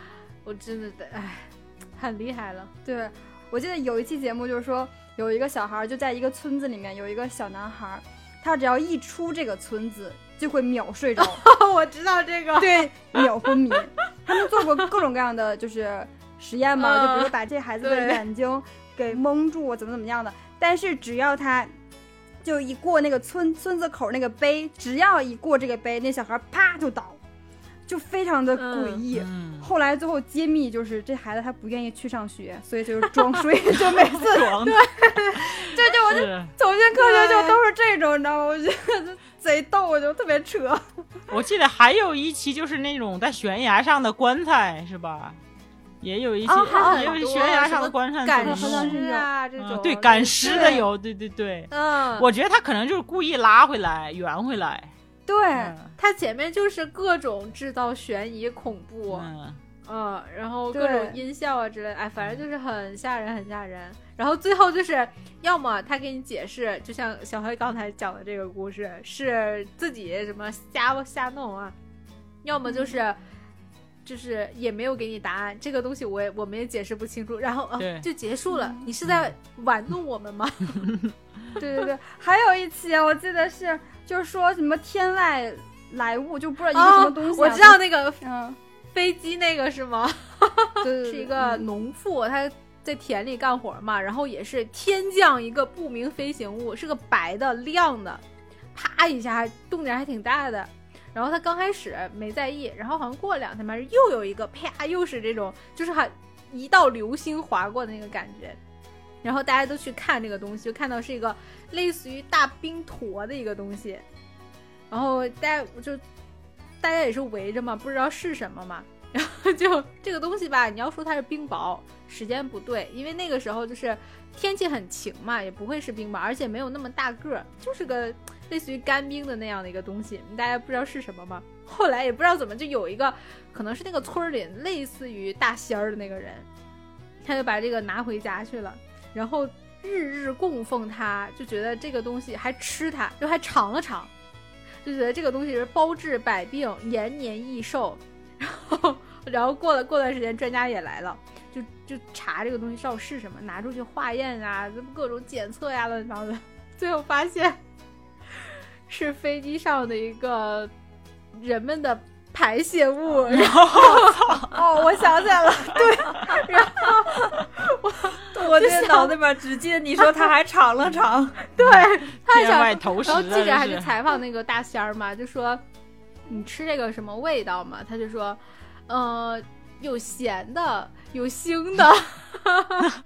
我真的得哎，很厉害了。 对，我记得有一期节目就是说，有一个小孩儿就在一个村子里面，有一个小男孩儿，他只要一出这个村子，就会秒 睡着，我知道这个，对，秒昏迷。他们做过各种各样的就是实验嘛，就比如把这孩子的嗯对眼睛给蒙住，怎么怎么样的。但是只要他就一过那个村村子口那个碑，只要一过这个碑，那小孩儿啪就倒，就非常的诡嗯异。 嗯，后来最后揭秘就是这孩子他不愿意去上学，所以就是装睡，就每次爽的这就我就就是。走 进科学就都是这种，你知道吗？我觉得贼逗，我就特别扯。我记得还有一期就是那种在悬崖上的棺材是吧？也有一些，哦还也有很一多悬崖什上么的棺材赶怎么好像弄是尸啊这嗯种，对赶尸的对，有，对对对，嗯，我觉得他可能就是故意拉回来圆回来，对，哎嗯它前面就是各种制造悬疑、恐怖，嗯、嗯，然后对各种音效啊之类的，哎，反正就是很吓人，很吓人。然后最后就是，要么他给你解释，就像小黑刚才讲的这个故事，是自己什么瞎瞎弄啊，要么嗯就是。就是也没有给你答案，这个东西我也我们也解释不清楚，然后、对呃、就结束了。嗯你是在玩弄我 们吗？对对对，还有一期啊我记得是就是说什么天外来物，就不知道一个什么东西、啊哦我知道，那个嗯，飞机那个是吗？对嗯对对， 是一个农妇，她在田里干活嘛，然后也是天降一个不明飞行物，是个白的亮的，啪一下动静还挺大的。然后她刚开始没在意，然后好像过两天吧，又有一个啪，又是这种，就是很一道流星划过的那个感觉。然后大家都去看这个东西，就看到是一个类似于大冰坨的一个东西，然后大家就大家也是围着嘛，不知道是什么嘛， 就这个东西吧，你要说它是冰雹，时间不对，因为那个时候就是天气很晴嘛，也不会是冰雹，而且没有那么大个儿，就是个类似于干冰的那样的一个东西，大家不知道是什么嘛。后来也不知道怎么，就有一个可能是那个村儿里类似于大仙儿的那个人，他就把这个拿回家去了，然后日日供奉他，就觉得这个东西还吃它，就还尝了尝，就觉得这个东西是包治百病、延年益寿。 然后，然后过了过段时间，专家也来了，就就查这个东西到底是什么，拿出去化验啊，各种检测呀、乱七八糟的， 最后发现是飞机上的一个人们的排泄物。然后，哦，我想起来了，对，然后我我我这这脑脑子。子里面只记得你说他还尝了 尝，太天想外投石然后了，记者还去这是采访那个大仙儿嘛，就说你吃这个什么味道嘛？他就说，呃，有咸的，有腥的。操，